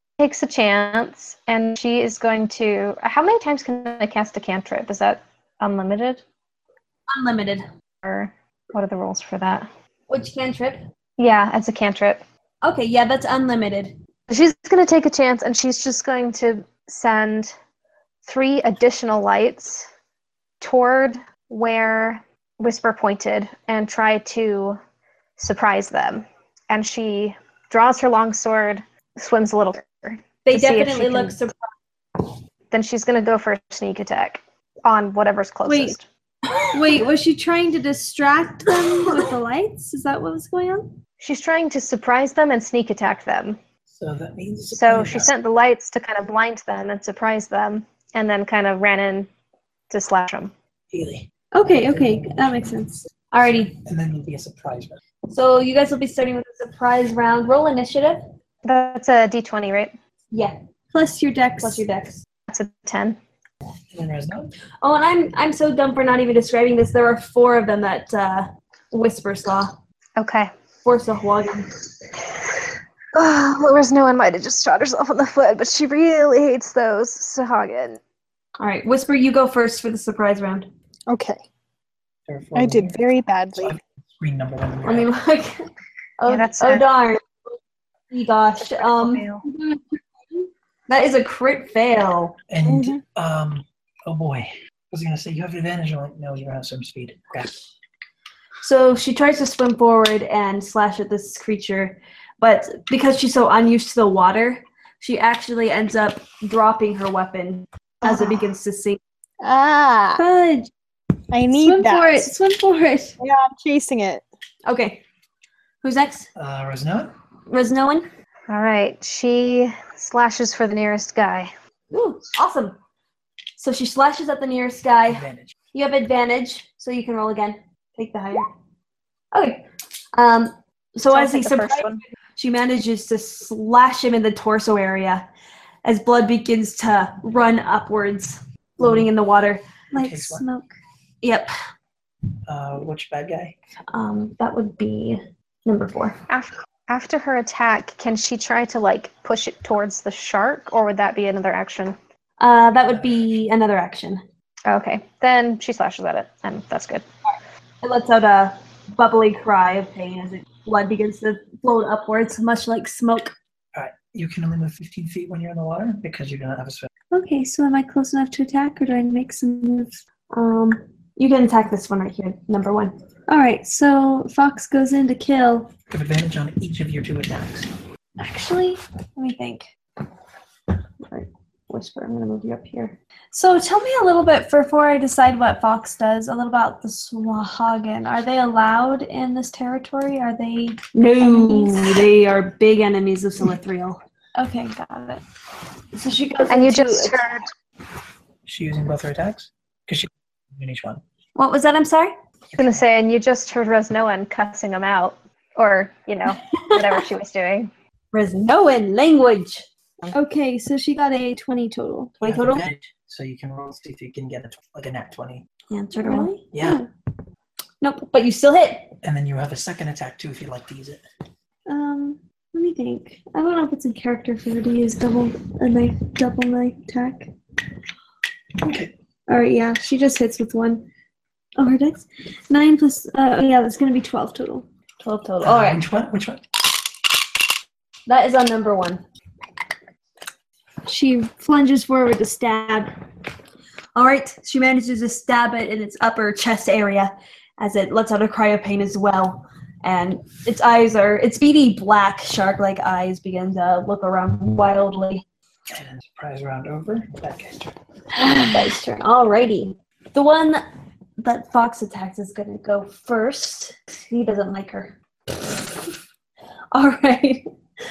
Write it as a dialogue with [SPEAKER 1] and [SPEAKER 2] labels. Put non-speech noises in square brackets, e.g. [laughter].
[SPEAKER 1] Takes a chance, and she is going to. How many times can I cast a cantrip? Is that unlimited,
[SPEAKER 2] Unlimited.
[SPEAKER 1] or what are the rules for that?
[SPEAKER 2] Which cantrip?
[SPEAKER 1] Yeah, it's a cantrip.
[SPEAKER 2] Okay, yeah, that's unlimited.
[SPEAKER 1] She's going to take a chance, and she's just going to send three additional lights toward where Whisper pointed and try to surprise them. And she draws her longsword, swims a little. further.
[SPEAKER 2] They
[SPEAKER 1] To see if she
[SPEAKER 2] definitely
[SPEAKER 1] can-
[SPEAKER 2] look surprised.
[SPEAKER 1] Then she's going to go for a sneak attack on whatever's closest.
[SPEAKER 3] [laughs] Wait, was she trying to distract them with the lights? Is that what was going on?
[SPEAKER 1] She's trying to surprise them and sneak attack them.
[SPEAKER 4] So that means.
[SPEAKER 1] So she sent the lights to kind of blind them and surprise them, and then kind of ran in to slash them.
[SPEAKER 4] Really.
[SPEAKER 3] Okay, okay, that makes sense.
[SPEAKER 2] Alrighty.
[SPEAKER 4] And then there'll be a surprise round.
[SPEAKER 2] So you guys will be starting with a surprise round. Roll initiative.
[SPEAKER 1] That's a d20, right?
[SPEAKER 2] Yeah,
[SPEAKER 3] Plus your dex.
[SPEAKER 2] plus your dex.
[SPEAKER 1] That's a 10.
[SPEAKER 4] And then there's no.
[SPEAKER 2] Oh, and I'm I'm so dumb for not even describing this. There are four of them that uh, Whisper saw.
[SPEAKER 1] Okay.
[SPEAKER 2] Four Sahuagin.
[SPEAKER 1] Oh, whereas no one might have just shot herself in the foot, but she really hates those Sahagin.
[SPEAKER 2] All right, Whisper, you go first for the surprise round.
[SPEAKER 5] Okay,
[SPEAKER 4] There are four
[SPEAKER 5] I
[SPEAKER 4] in
[SPEAKER 5] did
[SPEAKER 4] here.
[SPEAKER 5] very badly.
[SPEAKER 4] Screen number one.
[SPEAKER 2] I mean, like, oh,
[SPEAKER 1] Yeah, that's
[SPEAKER 2] oh
[SPEAKER 1] a-
[SPEAKER 2] darn, You gosh, um, that is a crit fail.
[SPEAKER 4] and
[SPEAKER 2] mm-hmm.
[SPEAKER 4] um, oh boy, I was gonna say you have advantage. I'm like, no, you don't have swim speed. Crap.
[SPEAKER 2] So she tries to swim forward and slash at this creature, but because she's so unused to the water, she actually ends up dropping her weapon as it begins to sink.
[SPEAKER 5] Ah,
[SPEAKER 3] Fudge.
[SPEAKER 5] I need
[SPEAKER 3] Swim
[SPEAKER 5] that.
[SPEAKER 3] for it. Swim for it.
[SPEAKER 5] Yeah, I'm chasing it.
[SPEAKER 2] Okay, who's next?
[SPEAKER 4] Uh, Rosnoa,
[SPEAKER 2] Was no one?
[SPEAKER 1] All right, she slashes for the nearest guy.
[SPEAKER 2] Ooh, awesome. So she slashes at the nearest guy.
[SPEAKER 4] advantage.
[SPEAKER 2] You have advantage, so you can roll again. Take the higher. Okay. Um, so
[SPEAKER 1] I'll
[SPEAKER 2] as he
[SPEAKER 1] take the first
[SPEAKER 2] surprised, she manages to slash him in the torso area as blood begins to run upwards, floating in the water.
[SPEAKER 3] Like
[SPEAKER 4] Takes one.
[SPEAKER 3] smoke.
[SPEAKER 2] Yep.
[SPEAKER 4] Uh, which bad guy?
[SPEAKER 2] Um, that would be number four.
[SPEAKER 1] After, after her attack, can she try to like push it towards the shark, or would that be another action?
[SPEAKER 2] Uh, that would be another action.
[SPEAKER 1] Okay, then she slashes at it, and that's good.
[SPEAKER 2] It lets out a bubbly cry of pain as it, blood begins to float upwards, much like smoke.
[SPEAKER 4] You can only move 15 feet when you're in the water because you do not have a swim.
[SPEAKER 3] Okay, so am I close enough to attack or do I make some moves?
[SPEAKER 2] Um, you can attack this one right here, number one.
[SPEAKER 3] All right, so Fox goes in to kill.
[SPEAKER 4] You have advantage on each of your two attacks.
[SPEAKER 2] Actually, let me think. Alright, Whisper, I'm gonna move you up here.
[SPEAKER 3] So tell me a little bit before I decide what Fox does, a little about the Swahagan. Are they allowed in this territory? Are they
[SPEAKER 2] No,
[SPEAKER 3] Enemies?
[SPEAKER 2] they are big enemies of Silithriel.
[SPEAKER 3] Okay, got it. So she goes
[SPEAKER 1] And you
[SPEAKER 3] into-
[SPEAKER 1] just heard
[SPEAKER 4] Is she using both her attacks? Because she in each one.
[SPEAKER 2] What was that? I'm sorry.
[SPEAKER 1] I was gonna say, and you just heard Resnoan cussing him out, or you know, whatever she was
[SPEAKER 3] [laughs]
[SPEAKER 1] doing.
[SPEAKER 2] Resnoan language.
[SPEAKER 3] Okay, so she got a 20 total.
[SPEAKER 4] You
[SPEAKER 2] Wait,
[SPEAKER 4] have
[SPEAKER 2] total?
[SPEAKER 4] advantage, So you can roll see if you can get a tw- like a nat 20.
[SPEAKER 2] Yeah, trigger one.
[SPEAKER 3] Really?
[SPEAKER 4] Yeah.
[SPEAKER 2] Nope, but you still hit.
[SPEAKER 4] And then you have a second attack too if you'd like to use it.
[SPEAKER 3] Um, let me think. I don't know if it's in character for her to use double a knife, double knife attack.
[SPEAKER 4] Okay.
[SPEAKER 3] All right, yeah, she just hits with one. Oh, her dex? Nine plus, uh, yeah, that's gonna be 12 total.
[SPEAKER 2] 12 total. All right,
[SPEAKER 4] Uh, Which one? Which one?
[SPEAKER 2] that is on number one.
[SPEAKER 3] She plunges forward to stab.
[SPEAKER 2] All right, she manages to stab it in its upper chest area as it lets out a cry of pain as well. And its eyes are, its beady black shark like eyes begin to look around wildly.
[SPEAKER 4] And surprise round over. Bad guy's turn.
[SPEAKER 2] [sighs] Dice turn. Alrighty. The one that Fox attacks is going to go first. He doesn't like her. [laughs] Alright.